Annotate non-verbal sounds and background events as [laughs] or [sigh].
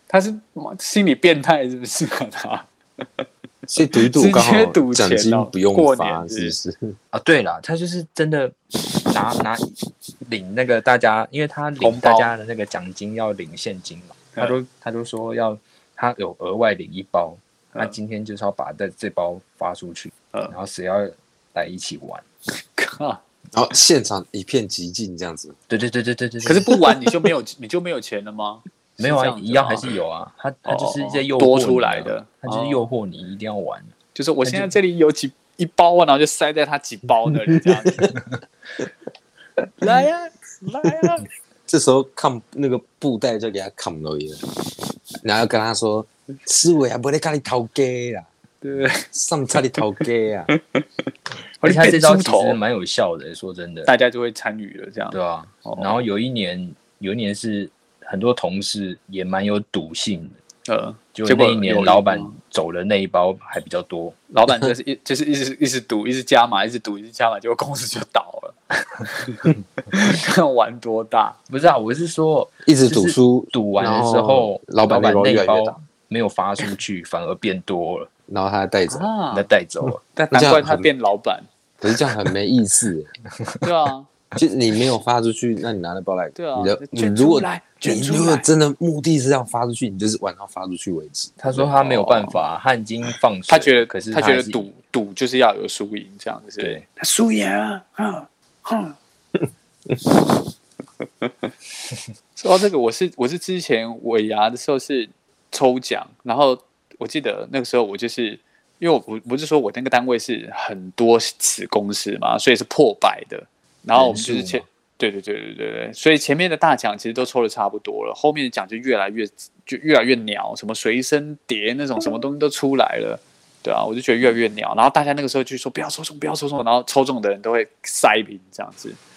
他是心理变态是不是啊？ [laughs] 他所以赌一赌直接刚好赌钱奖哦金不用过发，年是不是？啊，对了，他就是真的拿拿领那个大家，因为他领红包大家的那个奖金要领现金嘛，他都他都说要他有额外领一包，他嗯今天就是要把这这包发出去，嗯然后谁要来一起玩？靠！然后现场一片寂静这样子。对对对对对对，可是不玩你就没有 [laughs] 你就没有钱了吗？没有是啊这样，子吗哦一样还是有啊，他他就是在诱惑多你啊出来的哦他就是诱惑你一定要玩。啊就是我现在这里有几一包啊，然后就塞在他几包那里这样子。 [laughs] 来呀、来呀、这时候看那个布袋就给他砍落去了，然后跟他说：“思维啊，不得跟你讨鸡啦， [laughs] 对，上差你讨鸡 [laughs] 啊。而且他这招其实变猪头蛮有效的，说真的，大家就会参与了这样。对啊哦。然后有一年，有一年是很多同事也蛮有赌性的。呃，就结果那一年嗯有老板吗走的那一包还比较多，老板就是一 [laughs] 就是一直一直赌，一直加码，一直赌，一直加码，结果公司就倒 [laughs] 了。 [laughs] 看玩多大，不是啊，我是说”一直赌输，赌完的然后时候，老板那老包那越来一越大包，没有发出去，反而变多 [laughs] 了，然后他带走。啊那带走了。但那这样难怪他很变老板，可是这样很没意思，对啊，就你没有发出去，那你拿那包来，对啊你的你卷出如果来卷你出来如果真的目的是要发出去，你就是晚上发出去为止。他说他没有办法，他已经放水了，他觉得可是他觉还得是赌赌就是要有输赢这样子，对，输赢啊，啊，说到这个，我是我是之前尾牙的时候是抽奖，然后我记得那个时候我就是因为我不不是说我那个单位是很多子公司嘛，所以是破百的，然后我们就是人数前对对对对对对，所以前面的大奖其实都抽的差不多了，后面的奖就越来越就越来越鸟，什么随身碟那种什么东西都出来了。对啊，我就觉得越来越鸟，然后大家那个时候就说不要抽中，不要抽中，然后抽中的人都会塞屏这样子，